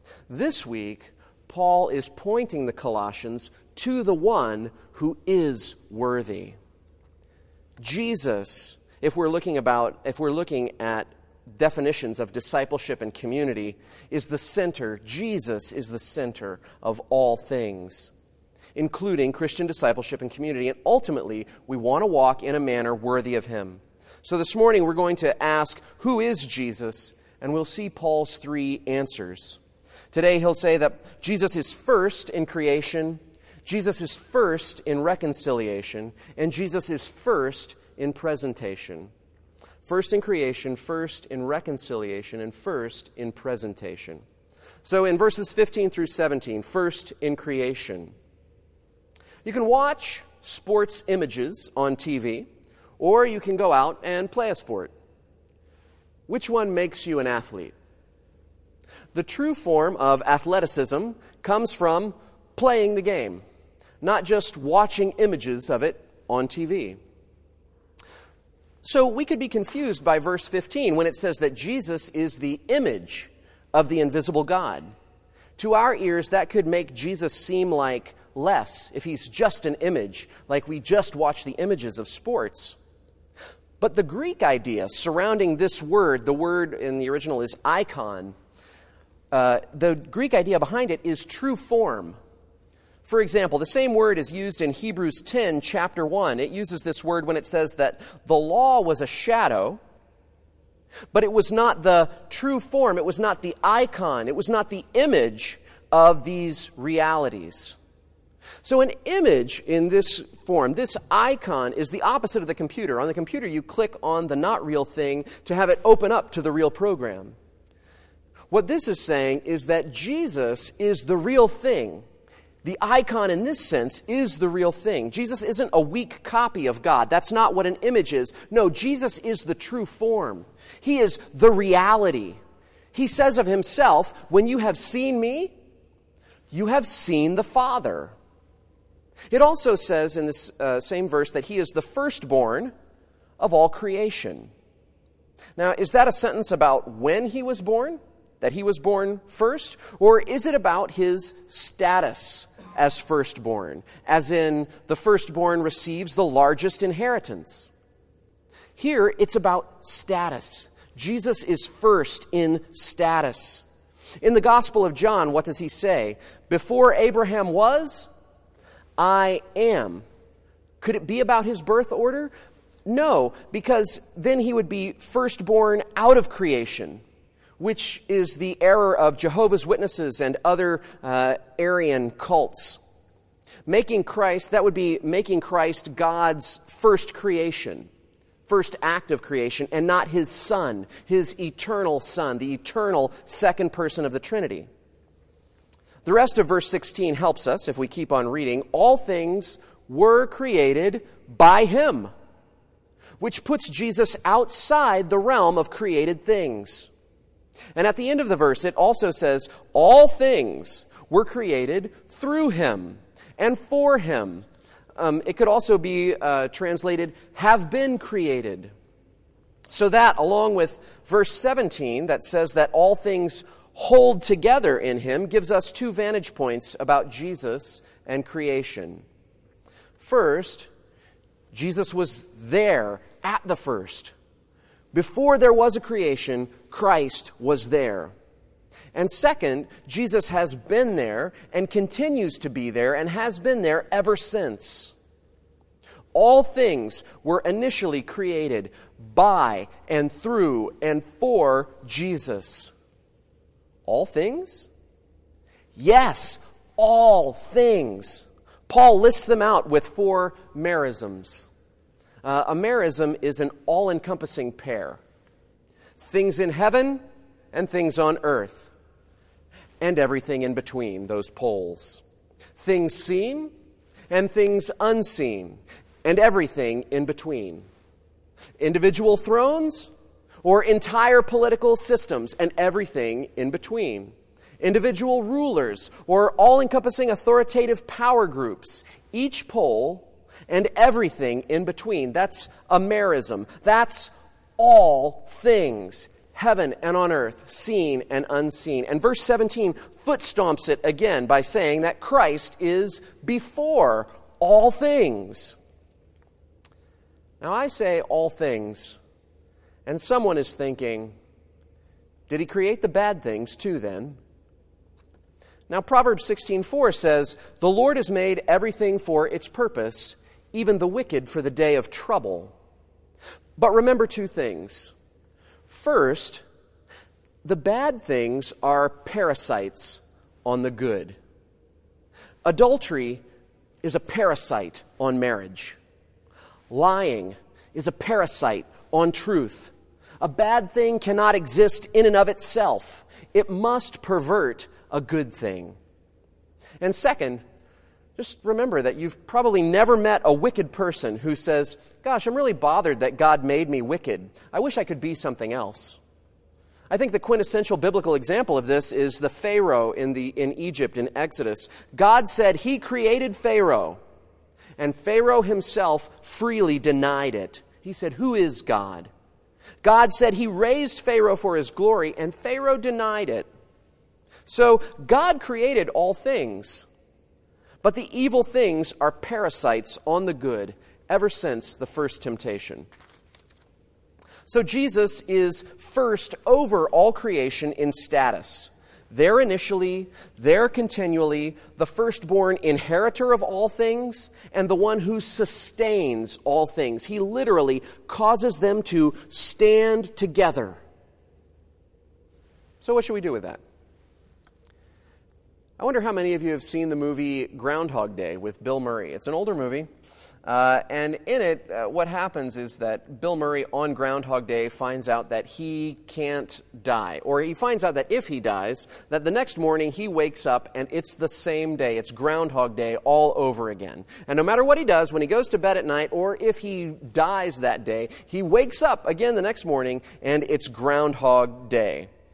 This week, Paul is pointing the Colossians to the one who is worthy. Jesus, if we're looking about if we're looking at definitions of discipleship and community, is the center. Jesus is the center of all things including Christian discipleship and community. And ultimately, we want to walk in a manner worthy of Him. So this morning, we're going to ask, Who is Jesus? And we'll see Paul's three answers. Today, he'll say that Jesus is first in creation, Jesus is first in reconciliation, and Jesus is first in presentation. First in creation, first in reconciliation, and first in presentation. So in verses 15 through 17, first in creation. You can watch sports images on TV, or you can go out and play a sport. Which one makes you an athlete? The true form of athleticism comes from playing the game, not just watching images of it on TV. So we could be confused by verse 15 when it says that Jesus is the image of the invisible God. To our ears, that could make Jesus seem like less if he's just an image, like we just watch the images of sports. But the Greek idea surrounding this word, the word in the original is icon, uh, the Greek idea behind it is true form. For example, the same word is used in Hebrews 10, chapter 1. It uses this word when it says that the law was a shadow, but it was not the true form, it was not the icon, it was not the image of these realities. So, an image in this form, this icon, is the opposite of the computer. On the computer, you click on the not real thing to have it open up to the real program. What this is saying is that Jesus is the real thing. The icon in this sense is the real thing. Jesus isn't a weak copy of God. That's not what an image is. No, Jesus is the true form. He is the reality. He says of himself, When you have seen me, you have seen the Father. It also says in this uh, same verse that he is the firstborn of all creation. Now, is that a sentence about when he was born? That he was born first? Or is it about his status as firstborn? As in, the firstborn receives the largest inheritance? Here, it's about status. Jesus is first in status. In the Gospel of John, what does he say? Before Abraham was, I am. Could it be about his birth order? No, because then he would be firstborn out of creation, which is the error of Jehovah's Witnesses and other uh, Arian cults. Making Christ, that would be making Christ God's first creation, first act of creation, and not his Son, his eternal Son, the eternal second person of the Trinity. The rest of verse 16 helps us if we keep on reading. All things were created by him, which puts Jesus outside the realm of created things. And at the end of the verse, it also says, All things were created through him and for him. Um, it could also be uh, translated, have been created. So that, along with verse 17, that says that all things hold together in him gives us two vantage points about Jesus and creation. First, Jesus was there at the first. Before there was a creation, Christ was there. And second, Jesus has been there and continues to be there and has been there ever since. All things were initially created by and through and for Jesus. All things? Yes, all things. Paul lists them out with four merisms. Uh, a merism is an all encompassing pair. things in heaven and things on earth, and everything in between those poles. Things seen and things unseen, and everything in between. Individual thrones or entire political systems, and everything in between. Individual rulers or all encompassing authoritative power groups, each pole and everything in between. That's a merism. That's all things, heaven and on earth, seen and unseen. And verse 17 foot stomps it again by saying that Christ is before all things. Now, I say all things, and someone is thinking, did he create the bad things too then? Now, Proverbs 16:4 says, "The Lord has made everything for its purpose, even the wicked for the day of trouble." But remember two things. First, the bad things are parasites on the good. Adultery is a parasite on marriage. Lying is a parasite on truth. A bad thing cannot exist in and of itself, it must pervert a good thing. And second, just remember that you've probably never met a wicked person who says, Gosh, I'm really bothered that God made me wicked. I wish I could be something else. I think the quintessential biblical example of this is the Pharaoh in, the, in Egypt in Exodus. God said he created Pharaoh, and Pharaoh himself freely denied it. He said, Who is God? God said he raised Pharaoh for his glory, and Pharaoh denied it. So God created all things, but the evil things are parasites on the good ever since the first temptation. So Jesus is first over all creation in status. There initially, there continually, the firstborn inheritor of all things, and the one who sustains all things. He literally causes them to stand together. So, what should we do with that? I wonder how many of you have seen the movie Groundhog Day with Bill Murray. It's an older movie. Uh, and in it, uh, what happens is that Bill Murray on Groundhog Day finds out that he can't die. Or he finds out that if he dies, that the next morning he wakes up and it's the same day. It's Groundhog Day all over again. And no matter what he does, when he goes to bed at night or if he dies that day, he wakes up again the next morning and it's Groundhog Day.